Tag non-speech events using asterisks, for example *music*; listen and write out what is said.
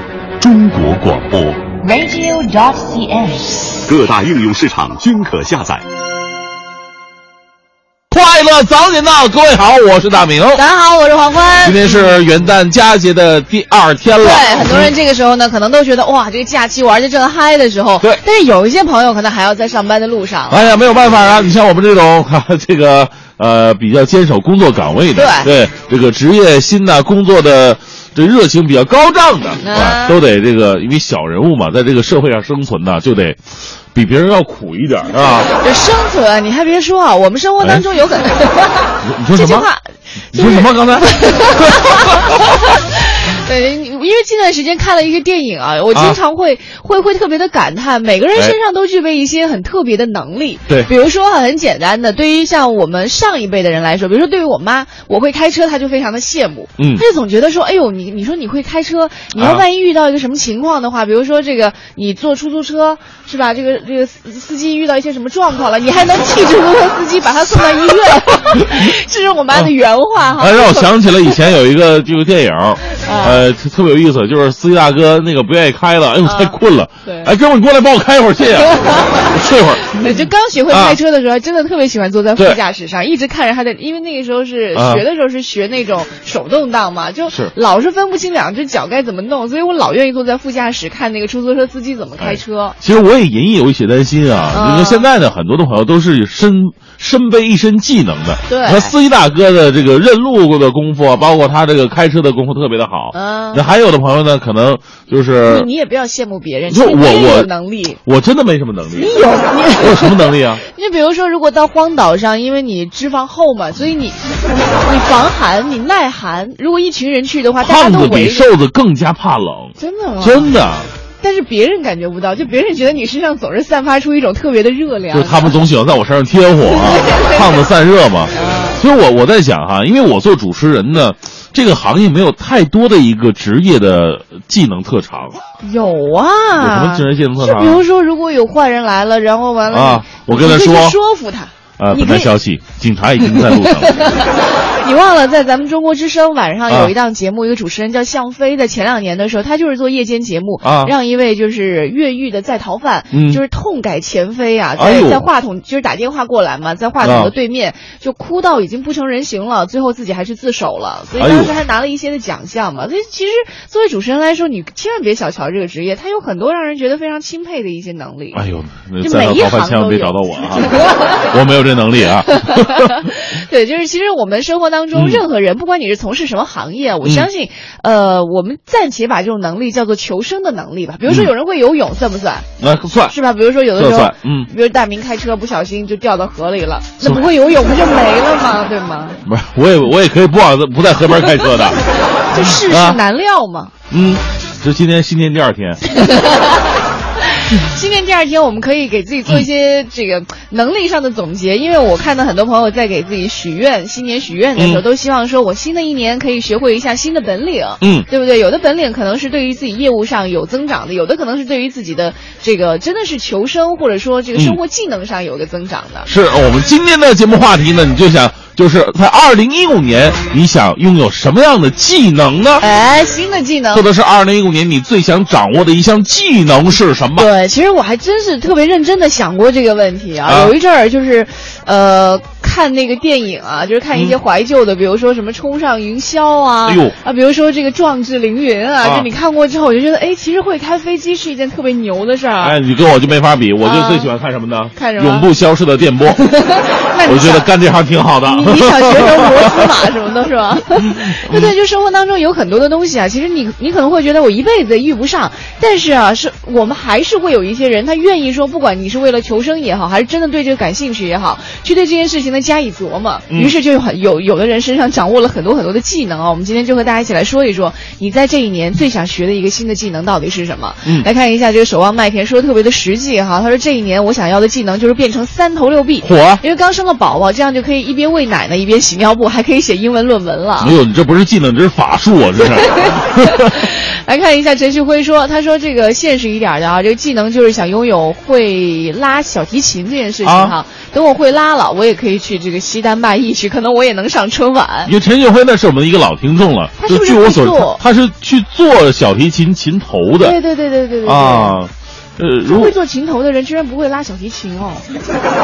中国广播。 radio.cn。各大应用市场均可下载。快乐早点到，各位好，我是大明。大家好，我是黄今欢。天是元旦佳节的第二天了，嗯对，很多人这个时候呢，可能都觉得哇，这个假期玩的正嗨的时候。对但是有一些朋友可能还要在上班的路上。哎呀，没有办法啊！你像我们这种哈哈这个呃比较坚守工作岗位的，对对这个职业心呐、工作的这热情比较高涨的，嗯啊，都得这个因为小人物嘛，在这个社会上生存呢，就得比别人要苦一点儿 *laughs* 啊。这生存，你还别说啊，我们生活当中有很多。哎你说 *laughs* 什这句么话，你说什么刚 *laughs* 才？ *laughs* 对，因为近段时间看了一个电影啊，啊我哎经常会、会会特别的感叹，每个人身上都具备一些很特别的能力。对比如说很简单的，对于像我们上一辈的人来说，比如说对于我妈，我会开车，她就非常的羡慕，嗯她就总觉得说，哎呦，你你说你会开车，你要啊万一遇到一个什么情况的话，比如说这个你坐出租车是吧？这个这个司司机遇到一些什么状况了，你还能 *laughs* 替出租车司机把他送到医院， *laughs* 这是我妈的原话哈。 *laughs* 哎，让我想起了以前有一个这个电 *laughs* 影啊儿，呃，特特别有意思，就是司机大哥那个不愿意开了，哎呦啊太困了，对哎哥们儿你过来帮我开一会儿，谢 *laughs* 谢，我睡会儿。对，就刚学会开车的时候，真的特别喜欢坐在副啊对驾驶上，一直看着他的，因为那个时候是啊学的时候是学那种手动挡嘛，就是老是分不清两只脚该怎么弄，所以我老愿意坐在副驾驶看那个出租车司机怎么开车。其实我也隐隐有一些担心啊，嗯你说现在呢，很多的朋友都是身身背一身技能的，对你看司机大哥的这个认路的功夫啊，包括他这个开车的功夫特别的好，嗯那还有的朋友呢，可能就是你你也不要羡慕别人，就其实你我也我有能力。我真的没什么能力，你有我有什么能力 *laughs* 啊？你比如说，如果到荒岛上，因为你脂肪厚嘛，所以你你防寒，你耐寒。如果一群人去的话，大家胖都子比围着，瘦子更加怕冷，真的吗？真的。但是别人感觉不到，就别人觉得你身上总是散发出一种特别的热量。就他们总喜欢在我身上贴火 *laughs* 啊，胖子散热嘛。所以我我在想哈、因为我做主持人呢，这个行业没有太多的一个职业的技能特长，有有什啊，么职业技能特就长比如说，如果有坏人来了，然后完了啊你我跟他你可以说去说服他。呃，你本台可以，消息，警察已经在路上了。 *laughs* 你忘了在咱们中国之声晚上啊有一档节目，一个主持人叫向飞，在前两年的时候，他就是做夜间节目，啊让一位就是越狱的在逃犯，嗯就是痛改前非啊，哎在呦在话筒就是打电话过来嘛，在话筒啊的对面就哭到已经不成人形了，最后自己还是自首了，所以哎呦当时还拿了一些的奖项嘛。所以其实作为主持人来说，你千万别小瞧这个职业，他有很多让人觉得非常钦佩的一些能力。哎呦，那就在每一逃犯行千万都别有找到我 *laughs* 啊，我没有这能力啊。对，就是其实我们生活嗯当中，任何人，不管你是从事什么行业，我嗯相信，呃，我们暂且把这种能力叫做求生的能力吧。比如说，有人会游泳，算不算？那嗯算是吧？比如说，有的这时候算，嗯比如大明开车不小心就掉到河里了，那是不会游泳不就没了吗？对吗？不是，我也我也可以不往不在河边开车 *laughs* 的。就世事啊难料嘛。嗯，这今天新年第二天， *laughs* 今天第二天，我们可以给自己做一些这个能力上的总结，因为我看到很多朋友在给自己许愿，新年许愿的时候，嗯都希望说我新的一年可以学会一项新的本领，嗯对不对？有的本领可能是对于自己业务上有增长的，有的可能是对于自己的这个真的是求生或者说这个生活技能上有一个增长的。是我们今天的节目话题呢，你就想就是在二零一五年，你想拥有什么样的技能呢？哎，新的技能或。者是二零一五年你最想掌握的一项技能是什么？对，其实我还真是特别认真的想过这个问题啊。啊有一阵儿就是，呃，看那个电影啊，就是看一些怀旧的，比如说什么《冲上云霄》嗯啊，哎呦啊，比如说这个《壮志凌云》啊，啊就你看过之后，我就觉得，哎，其实会开飞机是一件特别牛的事儿。哎，你跟我就没法比，我就啊最喜欢看什么呢？看什么永不消逝的电 *laughs* 波。 *laughs* 那你我觉得想干这行挺好的。你你想学成摩斯码什么的，是吧？嗯对对，就生活当中有很多的东西啊，其实你你可能会觉得我一辈子也遇不上，但是啊，是我们还是会有一些人，他愿意说，不管你是为了求生也好，还是真的对这个感兴趣也好，去对这件事情呢加以琢磨，嗯于是就有很有有的人身上掌握了很多很多的技能啊。我们今天就和大家一起来说一说，你在这一年最想学的一个新的技能到底是什么？嗯来看一下这个守望麦田说的特别的实际哈，他说这一年我想要的技能就是变成三头六臂。 *laughs* 火。 *laughs* 因为刚生了宝宝，这样就可以一边喂奶呢，一边洗 *laughs* 尿布，还可以写英文论文了哎。呦，你这不是技能，这是法术啊！这是。 *laughs* 来看一下陈旭辉说，他说这个现实一点的啊，这个技能就是想拥有会拉小提琴这件事情哈、啊等我会拉了，我也可以去这个西单卖艺去，可能我也能上春晚因。为陈雪辉那是我们的一个老听众了他，是就不是据我所会知做，他是去做小提琴琴头对的对对对对对对。啊。呃，如会果做琴头的人居然不会拉小提琴 *laughs* 哦，